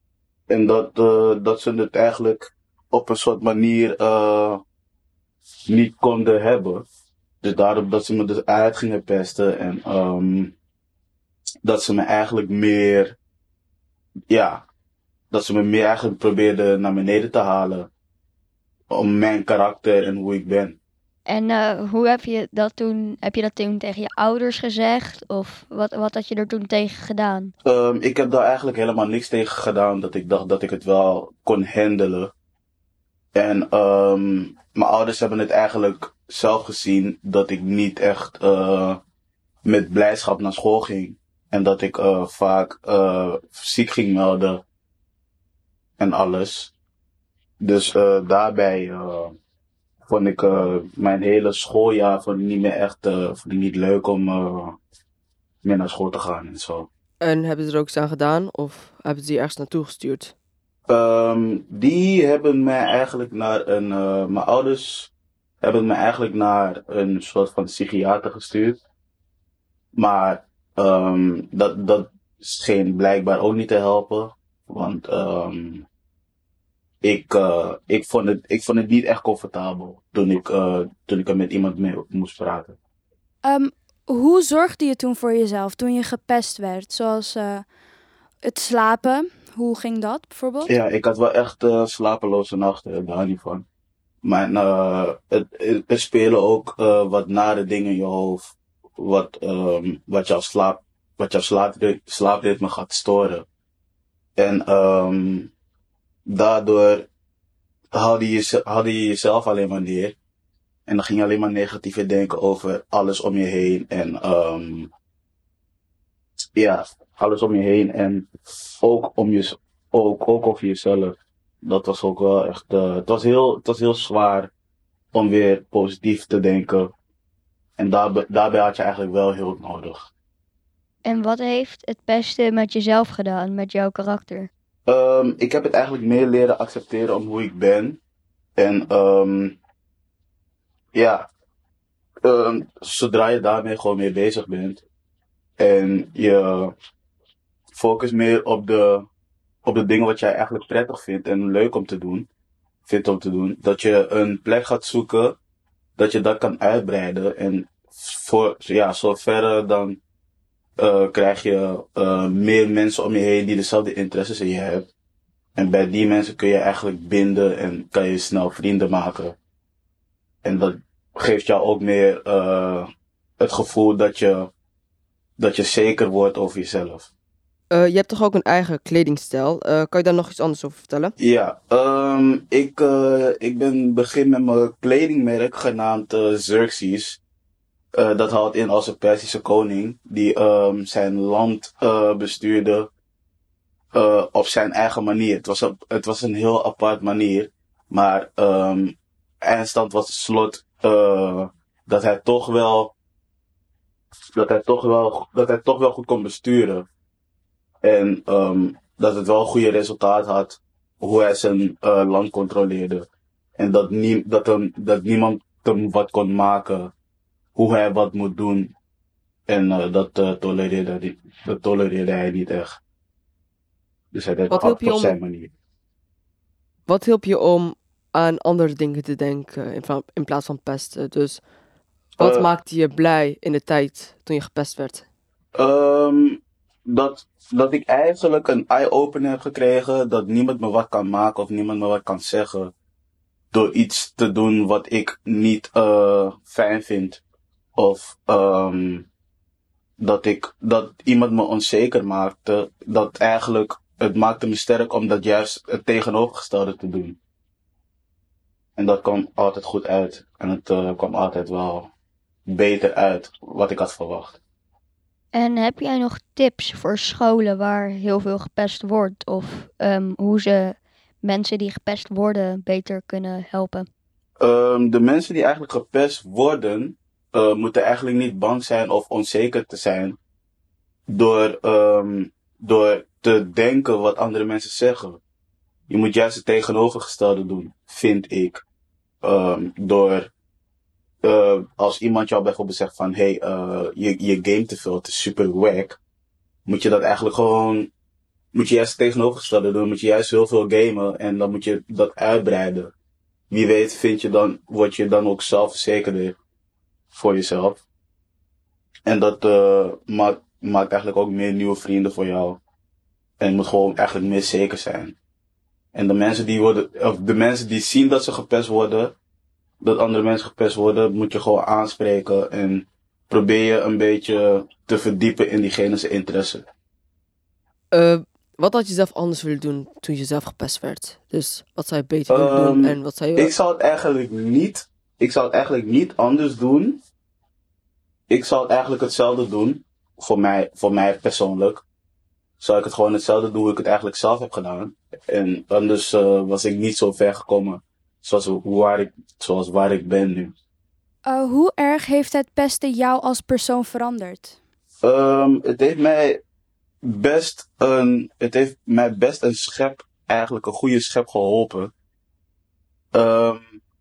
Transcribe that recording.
En dat, dat ze het eigenlijk op een soort manier niet konden hebben. Dus daarom dat ze me dus uit gingen pesten en ehm dat ze me eigenlijk meer, ja, dat ze me meer eigenlijk probeerden naar beneden te halen. Om mijn karakter en hoe ik ben. En eh, hoe heb je dat toen, heb je dat toen tegen je ouders gezegd? Of wat, wat had je er toen tegen gedaan? Ehm, ik heb daar eigenlijk helemaal niks tegen gedaan. Dat ik dacht dat ik het wel kon handelen. En ehm, mijn ouders hebben het eigenlijk zelf gezien dat ik niet echt eh, met blijdschap naar school ging. En dat ik eh, vaak eh, ziek ging melden. En alles. Dus eh, daarbij eh, vond ik eh, mijn hele schooljaar vond ik niet meer echt eh, vond ik niet leuk om eh, meer naar school te gaan en zo. En hebben ze er ook iets aan gedaan? Of hebben ze die ergens naartoe gestuurd? Ehm, die hebben mij eigenlijk naar een. eh, mijn ouders hebben mij eigenlijk naar een soort van psychiater gestuurd. Maar ehm, dat, dat scheen blijkbaar ook niet te helpen. Want ehm, ik, eh, ik, vond het, ik vond het niet echt comfortabel toen ik, eh, toen ik er met iemand mee moest praten. Ehm, hoe zorgde je toen voor jezelf toen je gepest werd? Zoals eh, het slapen. Hoe ging dat bijvoorbeeld? Ja, ik had wel echt slapeloze nachten, daar niet van. Maar het, het- er spelen ook wat nare dingen in je hoofd. Wat, ehm, wat jouw slaap, wat jouw slaaprit- slaapritme gaat storen. En ehm, daardoor haalde je, je jezelf alleen maar neer. En dan ging je alleen maar negatief denken over alles om je heen. En ehm ja, alles om je heen. En ook, om je, ook, ook over jezelf. Dat was ook wel echt. het, was heel, het was heel zwaar om weer positief te denken. En daarbij, daarbij had je eigenlijk wel hulp nodig. En wat heeft het beste met jezelf gedaan, met jouw karakter? Ehm, ik heb het eigenlijk meer leren accepteren om hoe ik ben. En ehm ja, ehm, zodra je daarmee gewoon mee bezig bent. En je focust meer op de, op de dingen wat jij eigenlijk prettig vindt en leuk om te doen. Vindt om te doen. Dat je een plek gaat zoeken. Dat je dat kan uitbreiden. En voor, ja, zover dan eh, krijg je eh, meer mensen om je heen die dezelfde interesses in je hebben. En bij die mensen kun je eigenlijk binden en kan je snel vrienden maken. En dat geeft jou ook meer eh, het gevoel dat je, dat je zeker wordt over jezelf. Eh, je hebt toch ook een eigen kledingstijl? Eh, kan je daar nog iets anders over vertellen? Ja, ehm, ik, eh, ik ben begin met mijn kledingmerk genaamd Xerxes. Dat houdt in als een Persische koning die ehm, zijn land bestuurde op zijn eigen manier. Het was, het was een heel apart manier, maar ehm eindstand was het slot dat hij toch wel dat hij toch wel dat hij toch wel goed kon besturen. En ehm dat het wel een goede resultaat had hoe hij zijn eh, land controleerde. En dat, nie, dat, hem, dat niemand hem wat kon maken hoe hij wat moet doen. En eh, dat, eh, tolereerde hij, dat tolereerde hij niet echt. Dus hij deed Wat op om- zijn manier. Wat hielp je om aan andere dingen te denken in, plaats van pesten? Dus wat maakte je blij in de tijd toen je gepest werd? Ehm, dat, dat ik eigenlijk een eye-opener heb gekregen dat niemand me wat kan maken of niemand me wat kan zeggen. Door iets te doen wat ik niet eh, fijn vind. Of ehm, dat ik dat iemand me onzeker maakte. Dat eigenlijk het maakte me sterk om dat juist het tegenovergestelde te doen. En dat kwam altijd goed uit. En het eh, kwam altijd wel beter uit wat ik had verwacht. En heb jij nog tips voor scholen waar heel veel gepest wordt? Of ehm, hoe ze mensen die gepest worden beter kunnen helpen? Ehm, de mensen die eigenlijk gepest worden, eh, moeten eigenlijk niet bang zijn of onzeker te zijn door, ehm, door te denken wat andere mensen zeggen. Je moet juist het tegenovergestelde doen, vind ik. Door, eh, als iemand jou bijvoorbeeld zegt van, hey, eh, je, je game te veel, het is super wack, moet je dat eigenlijk gewoon, moet je juist tegenovergestelde doen, moet je juist heel veel gamen en dan moet je dat uitbreiden wie weet vind je dan, word je dan ook zelfverzekerder voor jezelf. En dat eh, maakt, maakt eigenlijk ook meer nieuwe vrienden voor jou. En moet gewoon eigenlijk meer zeker zijn. En de mensen die worden, of de mensen die zien dat ze gepest worden, dat andere mensen gepest worden, moet je gewoon aanspreken en probeer je een beetje te verdiepen in diegene's interesse. Eh, wat had je zelf anders willen doen toen je zelf gepest werd? Dus wat zou je beter willen doen Ehm, en wat zou je... Ik zou het eigenlijk niet, ik zou het eigenlijk niet anders doen. Ik zou het eigenlijk hetzelfde doen. Voor mij, voor mij persoonlijk. Zou ik het gewoon hetzelfde doen hoe ik het eigenlijk zelf heb gedaan. En anders eh, was ik niet zo ver gekomen. Zoals waar ik, zoals waar ik ben nu. Uh, hoe erg heeft het pesten jou als persoon veranderd? Ehm, het heeft mij best een, het heeft mij best een schep, eigenlijk een goede schep geholpen. Ehm,